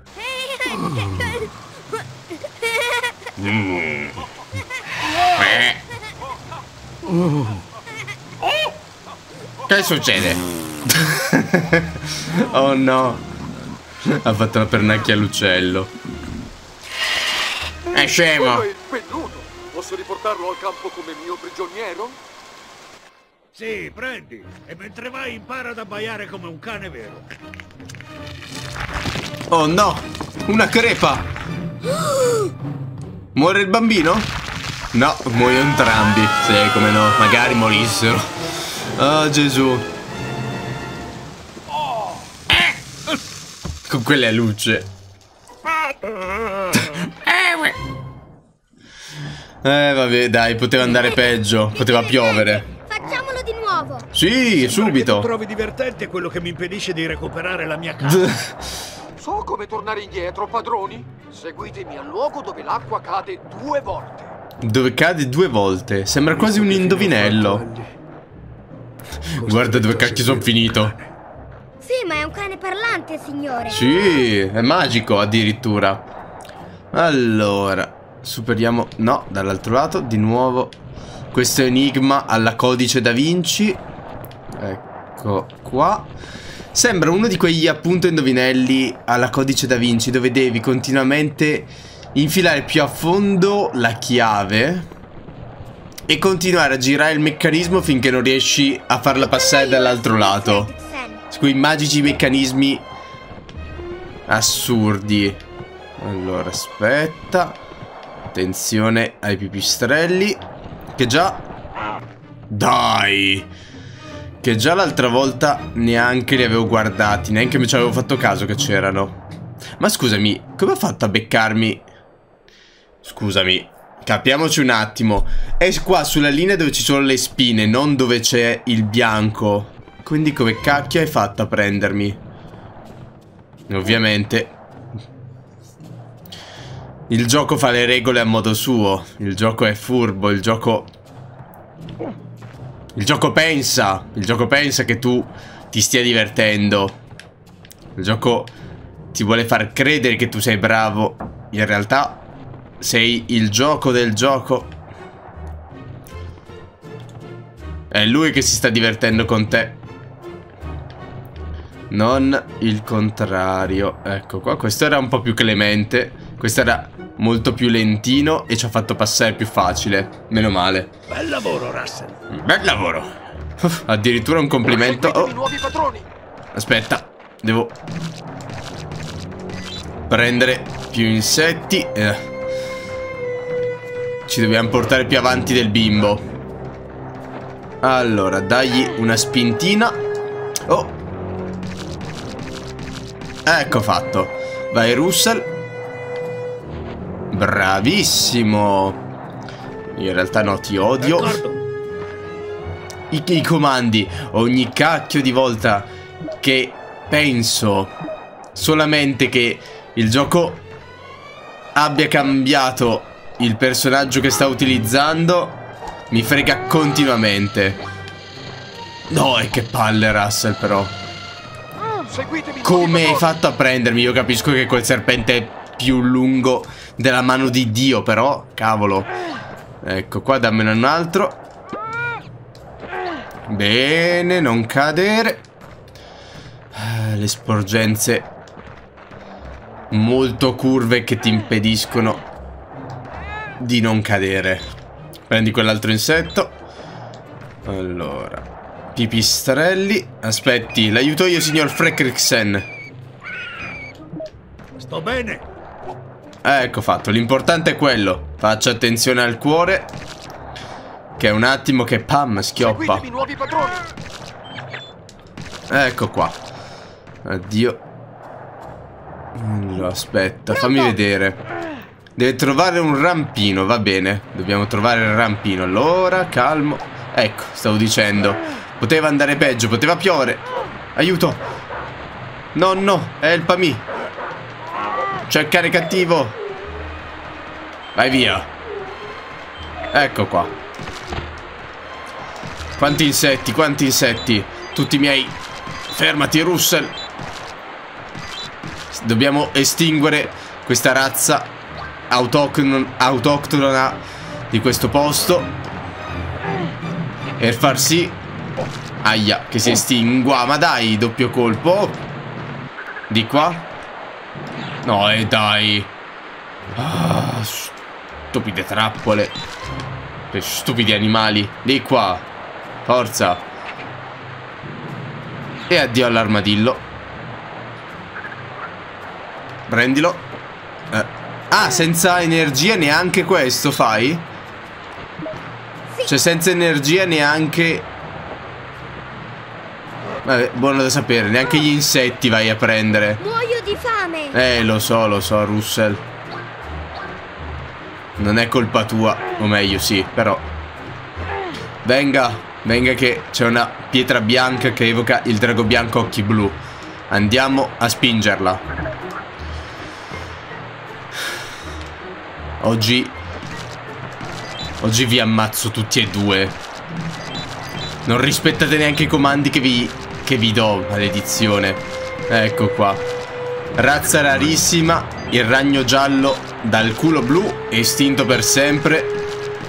Mm. Che succede? oh no. Ha fatto la pernacchia all'uccello. È scemo. il velluto. Posso riportarlo al campo come mio prigioniero? Sì, prendi. E mentre vai impara ad abbaiare come un cane vero. Oh no! Una crepa! Muore il bambino? No, muoiono entrambi. Sì, come no, magari morissero. Oh Gesù. Con quelle luce. Eh vabbè, dai, poteva andare peggio. Poteva piovere. Sì, Che subito. trovi divertente quello che mi impedisce di recuperare la mia casa. So come tornare indietro, padroni. Seguitemi al luogo dove l'acqua cade due volte. Dove cade due volte. Sembra quasi un indovinello. Guarda dove cacchio sono finito. Sì, ma è un cane parlante, signore. Sì, è magico addirittura. Allora, superiamo... No, dall'altro lato, di nuovo questo enigma alla codice da Vinci. Ecco qua. Sembra uno di quegli appunto indovinelli alla codice da Vinci dove devi continuamente infilare più a fondo la chiave e continuare a girare il meccanismo finché non riesci a farla passare dall'altro lato. Quei magici meccanismi assurdi. Allora, aspetta. Attenzione ai pipistrelli. Che già... Dai! Che già l'altra volta neanche li avevo guardati. Neanche mi ci avevo fatto caso che c'erano. Ma scusami, come ho fatto a beccarmi? Scusami, capiamoci un attimo. È qua sulla linea dove ci sono le spine, non dove c'è il bianco. Quindi come cacchio hai fatto a prendermi? Ovviamente. Il gioco fa le regole a modo suo. Il gioco è furbo, il gioco... Il gioco pensa. Il gioco pensa che tu ti stia divertendo. Il gioco ti vuole far credere che tu sei bravo. In realtà sei il gioco del gioco. È lui che si sta divertendo con te. Non il contrario. Ecco qua. Questo era un po' più clemente. Questo era molto più lentino e ci ha fatto passare più facile. Meno male. Bel lavoro, Russell. Bel lavoro. Uff, addirittura un complimento. Oh, aspetta. Devo prendere più insetti. Eh. Ci dobbiamo portare più avanti del bimbo. Allora, dagli una spintina. Oh. Ecco fatto. Vai Russell. Bravissimo. In realtà no, ti odio. I, I comandi. Ogni cacchio di volta che penso solamente che il gioco abbia cambiato il personaggio che sta utilizzando, mi frega continuamente. No, e che palle Russell però. Nuovi Come hai fatto a prendermi? Io capisco che quel serpente è più lungo della mano di Dio, però, cavolo. Ecco, qua dammene un altro. Bene, non cadere. Ah, Le sporgenze molto curve che ti impediscono di non cadere. Prendi quell'altro insetto. Allora. Pipistrelli. Aspetti, l'aiuto io, signor Freckriksen. Sto bene. Ecco fatto, l'importante è quello. Faccia attenzione al cuore. Che è un attimo che pam, schioppa. Ecco qua. Addio. Allora, aspetta, fammi vedere. Deve trovare un rampino, va bene. Dobbiamo trovare il rampino. Allora, calmo. Ecco, stavo dicendo. Poteva andare peggio, poteva piovere. Aiuto. No, no, è il Pami. C'è il cane cattivo. Vai via. Ecco qua. Quanti insetti, quanti insetti. Tutti miei... Fermati, Russell. dobbiamo estinguere questa razza autocton autoctona di questo posto. Per far sì... Aia, che si estingua. Ma dai, doppio colpo. Di qua. No, e dai. Ah, stupide trappole. Per stupidi animali. Di qua. Forza. E addio all'armadillo. Prendilo. Eh. Ah, senza energia neanche questo fai? Cioè senza energia neanche... Vabbè, buono da sapere, neanche gli insetti vai a prendere. Muoio di fame! Eh, lo so, lo so, Russell. Non è colpa tua, o meglio, sì, però. Venga, venga che c'è una pietra bianca che evoca il drago bianco occhi blu. Andiamo a spingerla. Oggi... Oggi vi ammazzo tutti e due. Non rispettate neanche i comandi che vi, che vi do, maledizione. Ecco qua. Razza rarissima, il ragno giallo dal culo blu, estinto per sempre.